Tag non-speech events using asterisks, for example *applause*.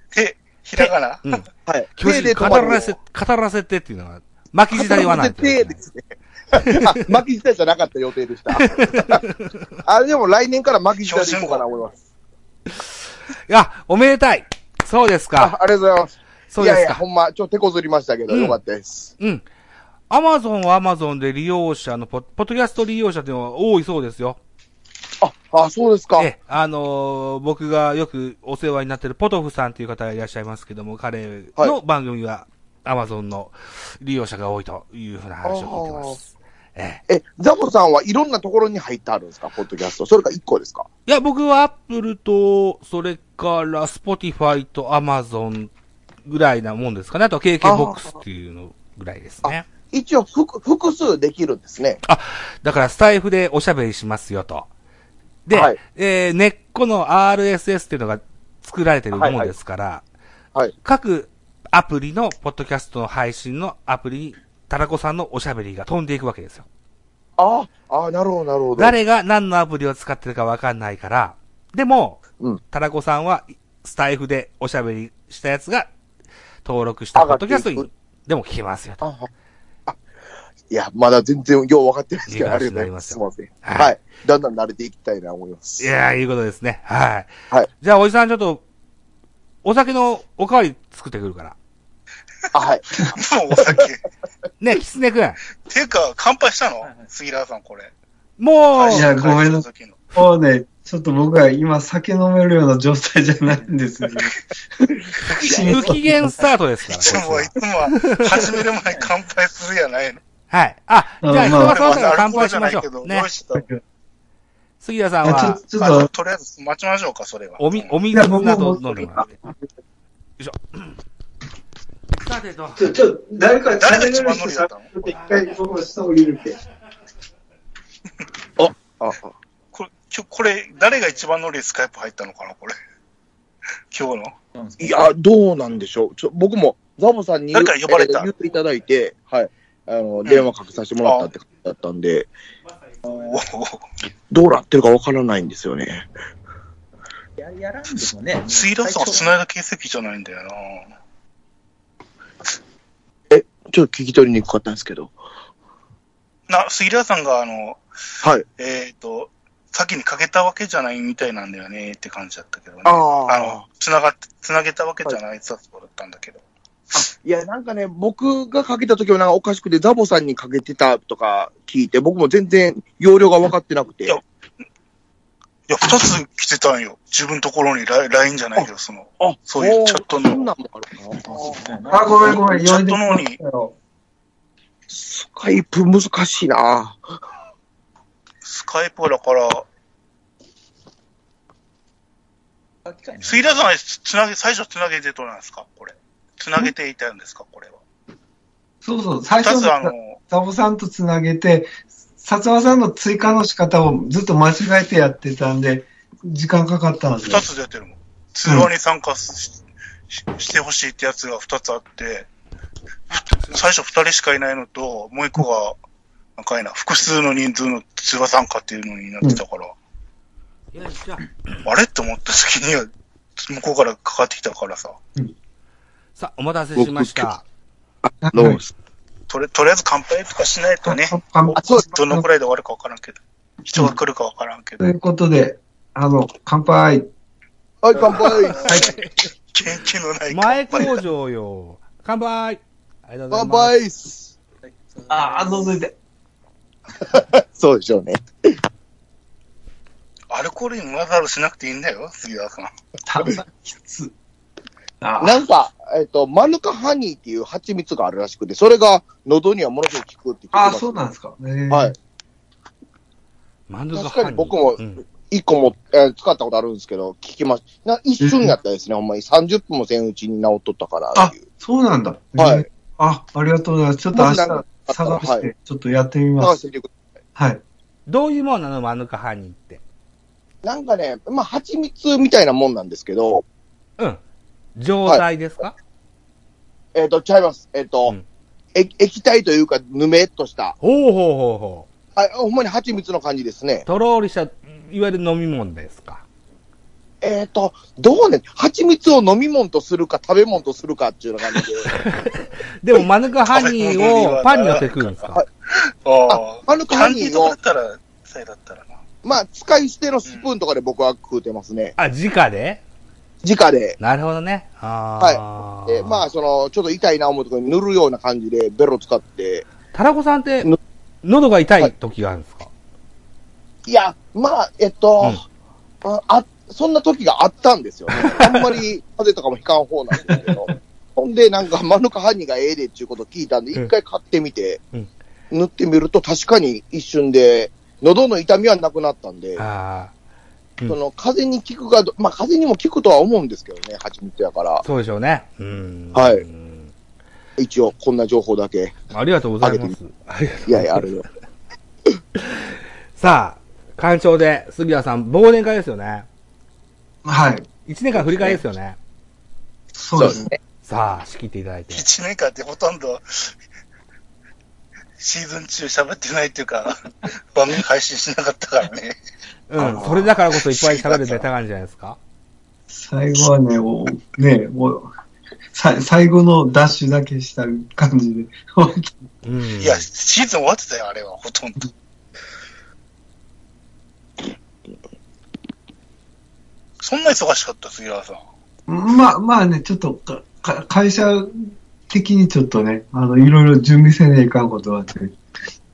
手、ひらがな。い。うん。はい。巨手で人止語まるらせ、語らせてっていうのは、巻き舌言わないと語らせてですね。あ *laughs* 巻き舌じゃなかった予定でした。 *laughs* あ、でも来年から巻き舌でいこうかな思います。いや、おめでたいそうですあか。ありがとうございます。そうですいか。やいや、ほんま、ちょっと手こずりましたけど、うんよかったです。うん。アマゾンはアマゾンで利用者のポ、ポッドキャスト利用者っていうのは多いそうですよ。あ、あ、そうですか。ええ、あのー僕がよくお世話になってるポトフさんという方がいらっしゃいますけども、彼の番組はアマゾンの利用者が多いというふうな話を聞いてます。ええ。え、ザボさんはいろんなところに入ってあるんですか、ポッドキャスト。それか1個ですか。いや、僕はアップルと、それからスポティファイとアマゾンぐらいなもんですかね。あと KK ボックスっていうのぐらいですね。一応複、複数できるんですね。だからスタイフでおしゃべりしますよと。で、はいえー根っこの RSS っていうのが作られてるものですから、はいはい各アプリの、ポッドキャストの配信のアプリに、タラコさんのおしゃべりが飛んでいくわけですよ。ああ、なるほど、なるほど。誰が何のアプリを使ってるかわかんないから、でも、うんタラコさんはスタイフでおしゃべりしたやつが登録したポッドキャスト上がっに、でも聞けますよと。ああいや、まだ全然よう分かってないですけいど、いあ話りにがなとりうまごすざいよます。すみません。ははいい。だんだん慣れていきたいな思います。いやー、いうことですね。はい。はい。じゃあ、おじさんちょっと、お酒のおかわり作ってくるから。あ、はい。もうお酒。っね、キツネくん。ていうか、乾杯したのはいはい杉浦さん、これ。もう、いやごめんなさい。もうね、ちょっと僕は今酒飲めるような状態じゃないん *laughs* ですよ。不機嫌スタートですかいら、つもこはいいつつもは、始める前に乾杯するやないの。ははい。あ、じうゃあ、ん人まあはあれそのは他から乾杯じしゃまなしいけょど、う。ねどう。した杉田さんあ *laughs* は、ちょちあょのっと、とりあえず待ちましょうか、それは。おみ、お水いや僕もなど飲んでもらって。よいしょ。 *coughs* さてと、ちょ、ちょ、誰か誰が一番乗りだったのちょっと一回僕の下降りるけ。あ、これ、きょこれ誰が一番乗りでスカイプ入ったのかな、これ。 *laughs* 今日の。そうなんですかいや、どうなんでしょう。ちょ僕もザボさんに誰か呼ばれたえー言っていただいて、はい。あの、電話かけさせてもらったって感じだったんで、おーどうなってるかわからないんですよね。ややらんですもんね。杉浦さんはない。繋いだ形跡じゃないんだよな。ちょっと聞き取りにくかったんですけど。な、杉浦さんが、あの、はい。えっ、と、先にかけたわけじゃないみたいなんだよねって感じだったけどね。あああの。、繋がって、繋げたわけじゃないやつだったんだけど。いや、なんかね、僕がかけた時もなんかおかしくて、ザボさんにかけてたとか聞いて、僕も全然容量が分かってなくて。いやいや、二つ来てたんよ。自分のところにライン LINE じゃないけど、その、あ、そういうチャットのそんなんもあるかな。あ、ごめんごめん、ちょ呼っんでとき脳まにしたよ。スカイプ難しいなスカイプはだから、杉浦さんはつなげ、最初繋げてどうなんですかこれ。繋げていたんですかこれは。そうそう、最二初つあのの、ザボさんとつなげて、薩摩さんの追加の仕方をずっと間違えてやってたんで、時間かかったんで。二つ出てるもん。通話に参加し,し、してほしいってやつが二つあって、最初二人しかいないのと、もう一個が、なんかいな、複数の人数の通話参加っていうのになってたから、よいしょ。あれって思った時には、向こうからかかってきたからさ、さあ、お待たせしました。はいどうもですとりとりあえず乾杯とかしな *laughs* いとね、乾杯あそうですどのくらいで終わるかわからんけど、人が来るかわからんけとど、いうことで、あの、乾杯。はい、乾杯。元気のない前乾杯工場よ。乾杯ありがとうござい *laughs* 乾ます。杯。あ、あの、飲んでて。そうでしょうね。アルコールに混ざるしなくていいんだよ、杉田さん。ただきつ。ああ、なんか、えっ、と、マヌカハニーっていう蜂蜜があるらしくて、それが喉にはものすごく効くって聞きあまあす。そうなんですか。えーはい。マンドゥが確かに僕もうん一個も、えー使ったことあるんですけど、聞きます。な一瞬やったですね、ほんまに。30分もせんうちに治っとったからっていう。そうなんだ。はいえーあ、ありがとうございます。ちょっと明日探しはて、ちょっとやってみま探しす。てみてくだはい。どういうもんなのマヌカハニーって。さいなんかね、まあ、蜂蜜みたいなもんなんですけど、うん。錠剤ですか、えっ、と、ちゃいます。えっ、と、うんえ液体というか、ぬめっとした。ほうほうほうほう。はい、ほんまに蜂蜜の感じですね。とろーりした、いわゆる飲み物ですか。えっ、と、どうね、蜂蜜を飲み物とするか、食べ物とするかっていうような感じで。でもマヌカハニー *laughs* をパンに乗せて食うんですか *laughs* ああ、マヌあ。カハ感ニじーとかだをっ、たら、さえだったらな。まあ、使い捨てのスプーンとかで僕は食うてますね。あ、直で直で。なるほどね。あはで、まあ、あ。その、ちょっと痛いな思うとこに塗るような感じで、ベロ使って。タラコさんっての、喉が痛い時があるんですか、いや、まあ、えっと、ああ、そんな時があったんですよね。あんまり *laughs* 風邪とかもひかん方なんですけど。ほんで、なんか、マヌカハニーがええでっていうことを聞いたんで、うん一回買ってみて、うん塗ってみると確かに一瞬で、喉の痛みはなくなったんで、あうんその、風邪に効くかど、まあ、風邪にも効くとは思うんですけどね、蜂蜜やからあ、。そうでしょうね。うん。はいうん一応、こんな情報だけ。ありがとうございます。ありがとうございますいやいや、あるよ。さあ、干潮で、杉田さん、忘年会ですよね。はい。一年間振り返りですよね。そうですね。さあ、仕切っていただいて。 1年間ってほとんど、シーズン中喋ってないっていうか、番組配信しなかったからね。うん。それだからこそいっぱい喋るネタがあるんじゃないですか。最後はね、おねおさ最後のダッシュだけした感じで。 *laughs* うん。いや、シーズン終わってたよ、あれは、ほとんど。そんな忙しかった、杉原さん。まあまあね、ちょっとかか会社的にちょっとね、あの、いろいろ準備せねえかんことはあって、